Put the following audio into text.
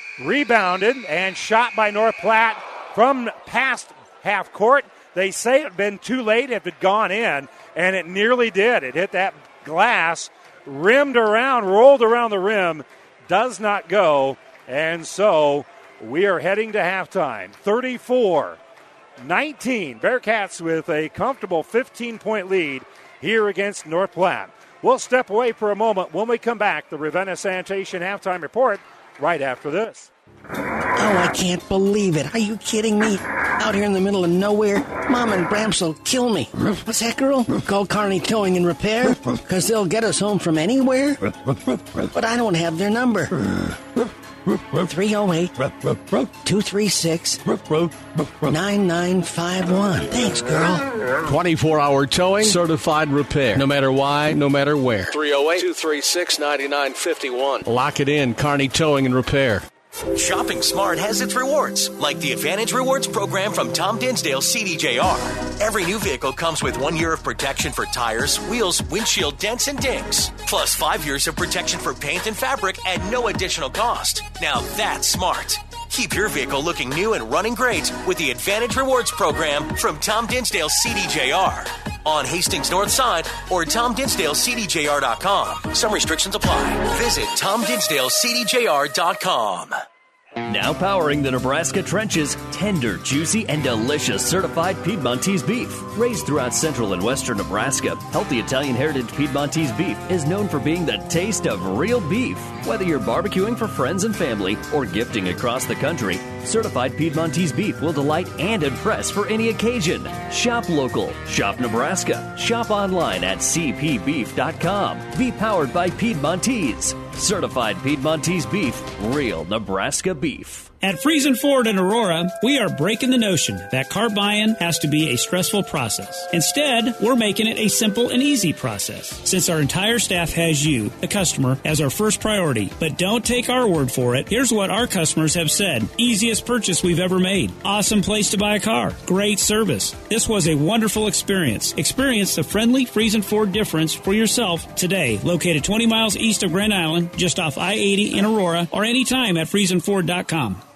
Rebounded and shot by North Platte from past half court. They say it had been too late if it had gone in, and it nearly did. It hit that glass, rimmed around, rolled around the rim, does not go. And so we are heading to halftime. 34 19. Bearcats with a comfortable 15 point lead here against North Platte. We'll step away for a moment. When we come back, the Ravenna Sanitation halftime report right after this. Oh, I can't believe it. Are you kidding me? Out here in the middle of nowhere, Mom and Bramps will kill me. What's that, girl? Call Kearney Towing and Repair? Because they'll get us home from anywhere? But I don't have their number. 308 236 9951. Thanks, girl. 24 hour towing, certified repair. No matter why, no matter where. 308 236 9951. Lock it in, Kearney Towing and Repair. Shopping smart has its rewards, like the Advantage Rewards program from Tom Dinsdale CDJR. Every new vehicle comes with one year of protection for tires, wheels, windshield dents, and dings, plus five years of protection for paint and fabric at no additional cost. Now that's smart. Keep your vehicle looking new and running great with the Advantage Rewards program from Tom Dinsdale CDJR on Hastings North Side or TomDinsdaleCDJR.com. Some restrictions apply. Visit TomDinsdaleCDJR.com. Now powering the Nebraska trenches, tender, juicy, and delicious certified Piedmontese beef. Raised throughout central and western Nebraska, healthy Italian heritage Piedmontese beef is known for being the taste of real beef. Whether you're barbecuing for friends and family or gifting across the country, certified Piedmontese beef will delight and impress for any occasion. Shop local, shop Nebraska, shop online at cpbeef.com. Be powered by Piedmontese. Certified Piedmontese beef, real Nebraska beef. At Friesen Ford in Aurora, we are breaking the notion that car buying has to be a stressful process. Instead, we're making it a simple and easy process. Since our entire staff has you, the customer, as our first priority. But don't take our word for it. Here's what our customers have said. Easiest purchase we've ever made. Awesome place to buy a car. Great service. This was a wonderful experience. Experience the friendly Friesen Ford difference for yourself today. Located 20 miles east of Grand Island, just off I-80 in Aurora, or anytime at FriesenFord.com.